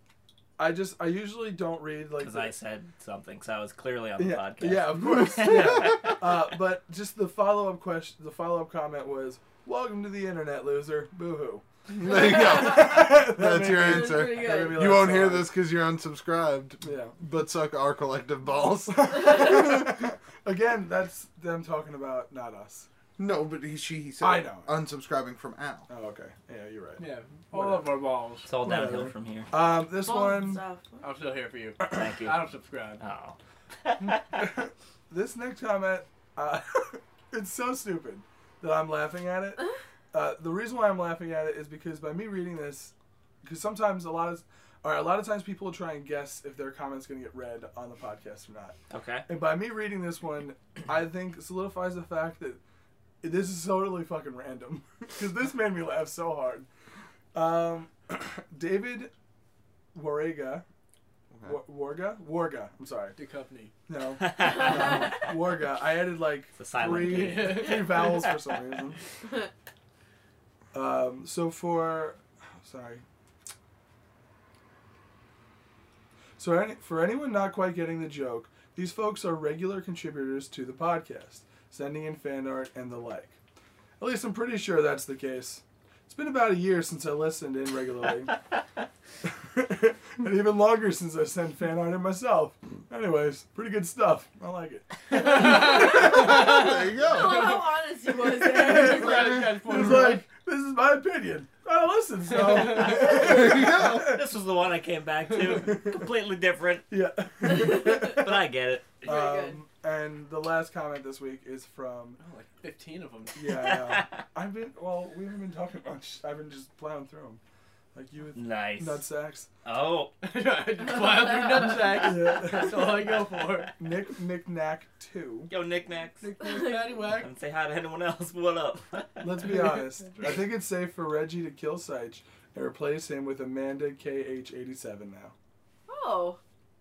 I just I usually don't read like because I said something, so I was clearly on the yeah, podcast. yeah, of course. Yeah. uh, but just the follow up question, the follow up comment was, "Welcome to the internet, loser." Boo hoo. There you go. That's your That was answer. pretty That made good. me You laugh won't so hear hard. this because you're unsubscribed. Yeah. But suck our collective balls. Again, that's them talking about not us. no, but he, she he said I know. unsubscribing from Al. Oh, okay. Yeah, you're right. Yeah, all of our balls. It's all downhill Whatever. from here. Um, this Balls and one, stuff. I'm still here for you. Thank you. I don't subscribe. Oh. this next comment, uh, it's so stupid that I'm laughing at it. Uh, the reason why I'm laughing at it is because by me reading this, because sometimes a lot of, all right, a lot of times people try and guess if their comment's gonna get read on the podcast or not. Okay. And by me reading this one, I think solidifies the fact that this is totally fucking random because this made me laugh so hard. Um, David Warga, Wa- Warga, Warga. I'm sorry. The company. No, Oh, it's no, Warga. I added like a silent three, game. three vowels for some reason. Um, so for, sorry. So any, for anyone not quite getting the joke, these folks are regular contributors to the podcast, sending in fan art and the like. At least I'm pretty sure that's the case. It's been about a year since I listened in regularly. and even longer since I sent fan art in myself. Anyways, pretty good stuff. I like it. there you I love go. how honest he was there. It's like, this is my opinion. I don't listen, so. There you go. This was the one I came back to. Completely different, yeah. but I get it. Very good. Um, and the last comment this week is from Oh, like 15 of them. yeah. I know. I've been well, we haven't been talking much. I've been just plowing through them, like you with Nice. nutsacks. Oh, I just file through nutsack. Yeah. That's all I go for. Nick knickknack two. yo, knickknacks. Nick Nick Patty Whack. Don't say hi to anyone else. What up? Let's be honest. I think it's safe for Reggie to kill Seich and replace him with Amanda KH87 now. oh,